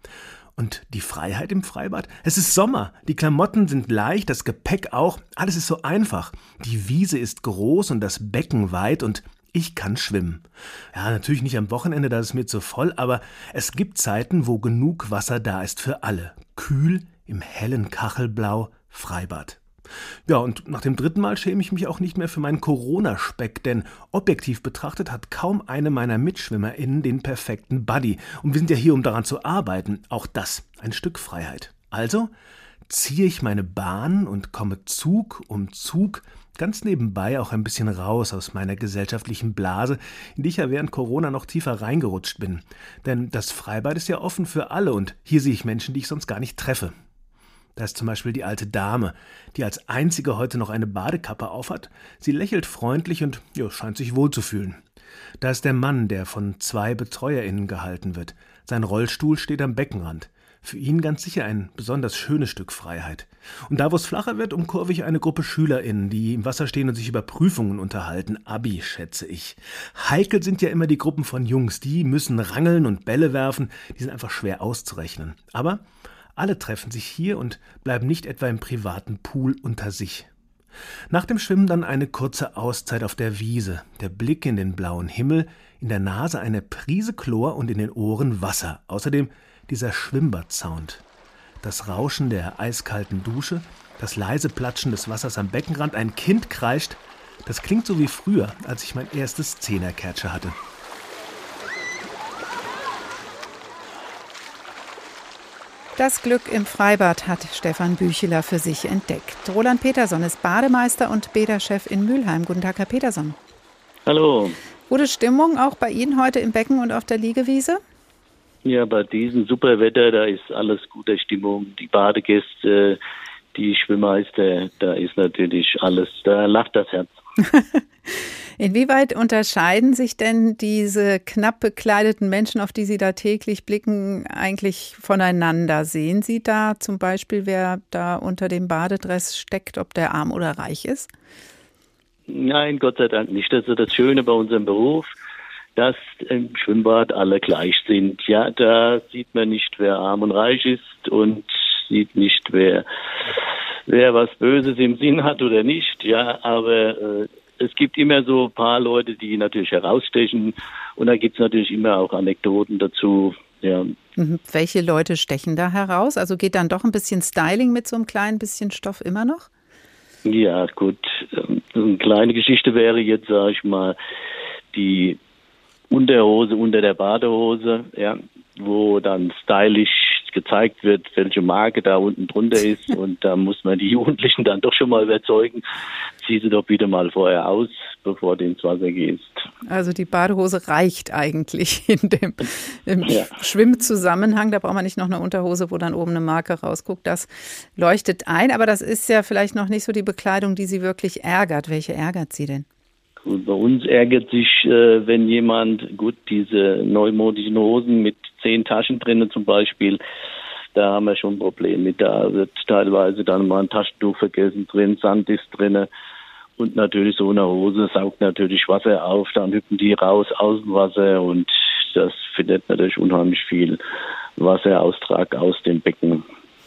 Und die Freiheit im Freibad? Es ist Sommer, die Klamotten sind leicht, das Gepäck auch, alles ist so einfach. Die Wiese ist groß und das Becken weit und ich kann schwimmen. Ja, natürlich nicht am Wochenende, da ist es mir zu voll, aber es gibt Zeiten, wo genug Wasser da ist für alle. Kühl, im hellen Kachelblau, Freibad. Ja, und nach dem dritten Mal schäme ich mich auch nicht mehr für meinen Corona-Speck, denn objektiv betrachtet hat kaum eine meiner MitschwimmerInnen den perfekten Buddy. Und wir sind ja hier, um daran zu arbeiten. Auch das ein Stück Freiheit. Also ziehe ich meine Bahn und komme Zug um Zug ganz nebenbei auch ein bisschen raus aus meiner gesellschaftlichen Blase, in die ich ja während Corona noch tiefer reingerutscht bin. Denn das Freibad ist ja offen für alle und hier sehe ich Menschen, die ich sonst gar nicht treffe. Da ist zum Beispiel die alte Dame, die als einzige heute noch eine Badekappe aufhat. Sie lächelt freundlich und ja, scheint sich wohlzufühlen. Da ist der Mann, der von zwei BetreuerInnen gehalten wird. Sein Rollstuhl steht am Beckenrand. Für ihn ganz sicher ein besonders schönes Stück Freiheit. Und da, wo es flacher wird, umkurve ich eine Gruppe SchülerInnen, die im Wasser stehen und sich über Prüfungen unterhalten. Abi, schätze ich. Heikel sind ja immer die Gruppen von Jungs. Die müssen rangeln und Bälle werfen. Die sind einfach schwer auszurechnen. Aber alle treffen sich hier und bleiben nicht etwa im privaten Pool unter sich. Nach dem Schwimmen dann eine kurze Auszeit auf der Wiese, der Blick in den blauen Himmel, in der Nase eine Prise Chlor und in den Ohren Wasser. Außerdem dieser Schwimmbadsound. Das Rauschen der eiskalten Dusche, das leise Platschen des Wassers am Beckenrand, ein Kind kreischt. Das klingt so wie früher, als ich mein erstes Zehnerkärtche hatte. Das Glück im Freibad hat Stefan Bücheler für sich entdeckt. Roland Peterson ist Bademeister und Bäderchef in Mülheim. Guten Tag, Herr Peterson. Hallo. Gute Stimmung auch bei Ihnen heute im Becken und auf der Liegewiese? Ja, bei diesem super Wetter, da ist alles gute Stimmung. Die Badegäste, die Schwimmmeister, da ist natürlich alles, da lacht das Herz. Inwieweit unterscheiden sich denn diese knapp bekleideten Menschen, auf die Sie da täglich blicken, eigentlich voneinander? Sehen Sie da zum Beispiel, wer da unter dem Badedress steckt, ob der arm oder reich ist? Nein, Gott sei Dank nicht. Das ist das Schöne bei unserem Beruf, dass im Schwimmbad alle gleich sind. Ja, da sieht man nicht, wer arm und reich ist und sieht nicht, wer wer was Böses im Sinn hat oder nicht. Ja, aber äh, es gibt immer so ein paar Leute, die natürlich herausstechen. Und da gibt es natürlich immer auch Anekdoten dazu. Ja. Mhm. Welche Leute stechen da heraus? Also geht dann doch ein bisschen Styling mit so einem kleinen bisschen Stoff immer noch? Ja, gut. Ähm, eine kleine Geschichte wäre jetzt, sage ich mal, die Unterhose unter der Badehose, ja, wo dann stylisch gezeigt wird, welche Marke da unten drunter ist. Und da muss man die Jugendlichen dann doch schon mal überzeugen, zieh sie doch bitte mal vorher aus, bevor du ins Wasser gehst. Also die Badehose reicht eigentlich in dem im ja. Schwimmzusammenhang. Da braucht man nicht noch eine Unterhose, wo dann oben eine Marke rausguckt. Das leuchtet ein, aber das ist ja vielleicht noch nicht so die Bekleidung, die Sie wirklich ärgert. Welche ärgert Sie denn? Bei uns ärgert sich, äh, wenn jemand, gut, diese neumodischen Hosen mit zehn Taschen drinnen zum Beispiel, da haben wir schon Probleme mit. Da wird teilweise dann mal ein Taschentuch vergessen drin, Sand ist drin. Und natürlich so eine Hose saugt natürlich Wasser auf, dann hüpfen die raus aus dem Wasser und das findet natürlich unheimlich viel Wasseraustrag aus dem Becken.